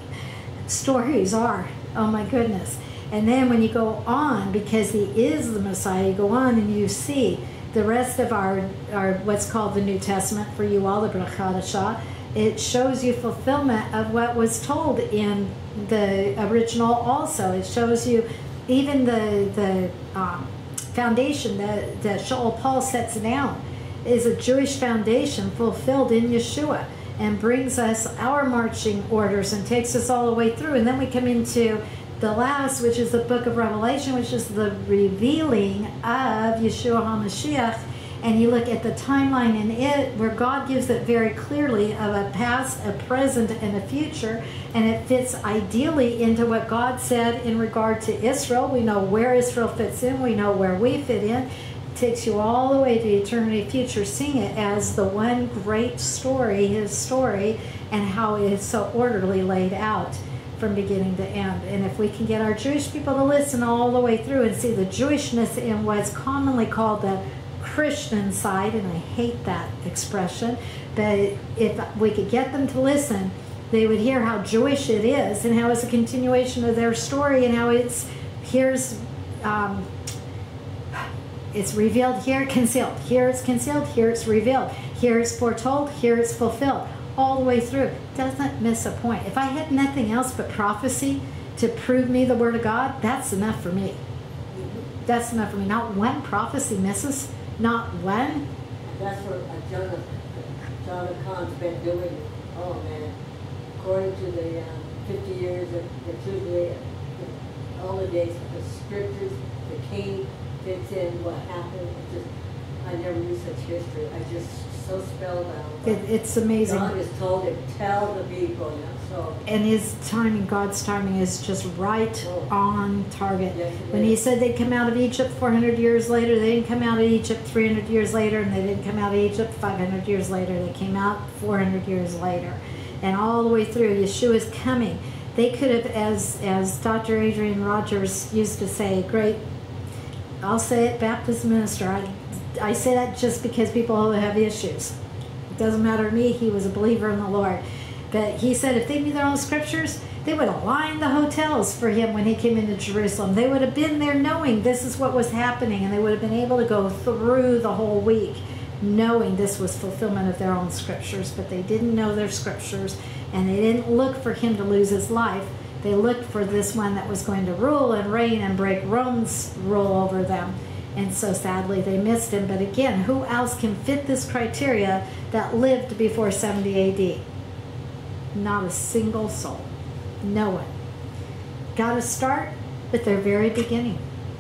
stories are, oh my goodness. And then when you go on, because he is the Messiah, you go on and you see the rest of our, our what's called the New Testament for you all, the Brit Hadashah, it shows you fulfillment of what was told in the original also. It shows you even the, the um, foundation that, that Shaul Paul sets down is a Jewish foundation fulfilled in Yeshua and brings us our marching orders and takes us all the way through. And then we come into the last, which is the book of Revelation, which is the revealing of Yeshua HaMashiach. And you look at the timeline in it where God gives it very clearly of a past, a present, and a future. And it fits ideally into what God said in regard to Israel. We know where Israel fits in, we know where we fit in It takes you all the way to eternity future, seeing it as the one great story, his story, and how it is so orderly laid out from beginning to end. And if we can get our Jewish people to listen all the way through and see the Jewishness in what's commonly called the Christian side, and I hate that expression, but if we could get them to listen, they would hear how Jewish it is and how it's a continuation of their story and how it's here's um, it's revealed here, concealed. Here it's concealed, here it's revealed. Here it's foretold, here it's fulfilled. All the way through. Doesn't miss a point. If I had nothing else but prophecy to prove me the Word of God, that's enough for me. That's enough for me. Not one prophecy misses. Not one. That's what Jonah, Jonathan Cahn's been doing. Oh man, according to the uh, 50 years of the uh, all the days, the scriptures, the king fits in what happened. Just, I never knew such history. I just so spellbound. It, it's amazing. God has told him, tell the people. You know, so and his timing, God's timing, is just right oh. on target. Yes, when He said they'd come out of Egypt 400 years later, they didn't come out of Egypt 300 years later, and they didn't come out of Egypt 500 years later. They came out 400 years later, and all the way through, Yeshua's coming. They could have, as as Dr. Adrian Rogers used to say, great. I'll say it, Baptist minister. I, I say that just because people have issues. It doesn't matter to me. He was a believer in the Lord. But he said if they knew their own scriptures, They would have lined the hotels for him when he came into Jerusalem. They would have been there knowing this is what was happening, and they would have been able to go through the whole week knowing this was fulfillment of their own scriptures. But they didn't know their scriptures, and they didn't look for him to lose his life. They looked for this one that was going to rule and reign and break Rome's rule over them. And so sadly, they missed him. But again, who else can fit this criteria that lived before 70 AD? Not a single soul. No one. Got to start at their very beginning.